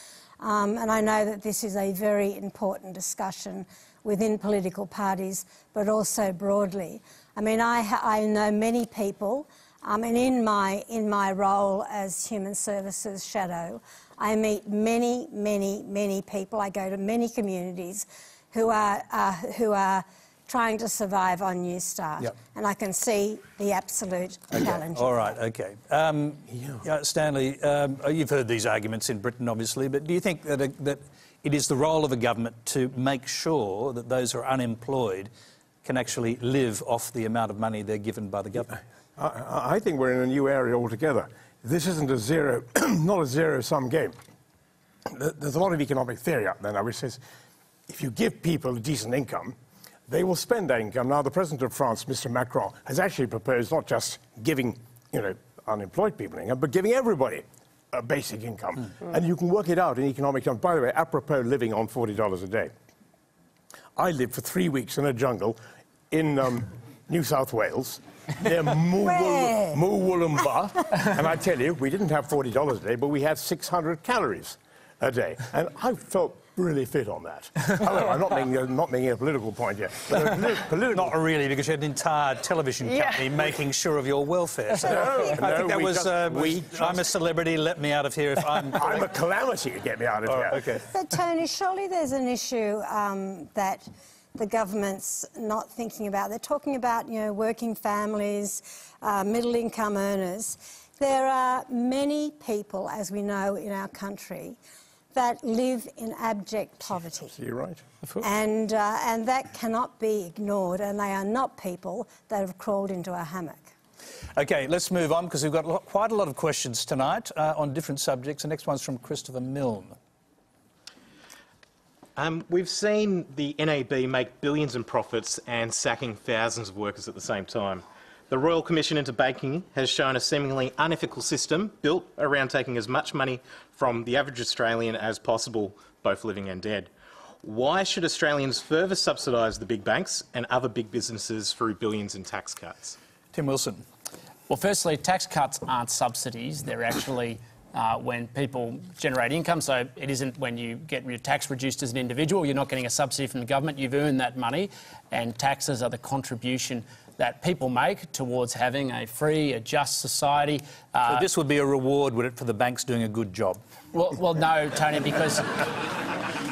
Um, and I know that this is a very important discussion within political parties, but also broadly. I mean, I, I know many people, um, and in my, in my role as Human Services Shadow, I meet many, many, many people. I go to many communities who are, uh, who are trying to survive on New Start. Yep. And I can see the absolute okay. challenge. All right, OK. Um, yeah. Stanley, um, you've heard these arguments in Britain, obviously, but do you think that, a, that it is the role of a government to make sure that those who are unemployed can actually live off the amount of money they're given by the government? I, I think we're in a new area altogether. This isn't a zero, not a zero-sum game. There's a lot of economic theory out there now which says if you give people a decent income, they will spend that income. Now, the President of France, Mr. Macron, has actually proposed not just giving, you know, unemployed people income, but giving everybody a basic income. Mm. And you can work it out in economic terms. By the way, apropos living on $40 a day. I lived for three weeks in a jungle in um, New South Wales near Murwillumbah. and I tell you, we didn't have $40 a day, but we had 600 calories a day. And I felt really fit on that. However, I'm not making, a, not making a political point yet. Politi not really, because you had an entire television company yeah. making sure of your welfare. So no, I think that was, just, uh, we I'm a celebrity, let me out of here if I'm... I'm a calamity, get me out of oh, here. Okay. But, Tony, surely there's an issue um, that the government's not thinking about. They're talking about, you know, working families, uh, middle-income earners. There are many people, as we know in our country, that live in abject poverty. You're right. And, uh, and that cannot be ignored, and they are not people that have crawled into a hammock. OK, let's move on because we've got quite a lot of questions tonight uh, on different subjects. The next one's from Christopher Milne. Um, we've seen the NAB make billions in profits and sacking thousands of workers at the same time. The Royal Commission into Banking has shown a seemingly unethical system built around taking as much money from the average Australian as possible, both living and dead. Why should Australians further subsidise the big banks and other big businesses through billions in tax cuts? Tim Wilson. Well, firstly, tax cuts aren't subsidies. They're actually uh, when people generate income. So it isn't when you get your tax reduced as an individual, you're not getting a subsidy from the government, you've earned that money, and taxes are the contribution that people make towards having a free, a just society. Uh, so this would be a reward, would it, for the banks doing a good job? Well, well no, Tony, because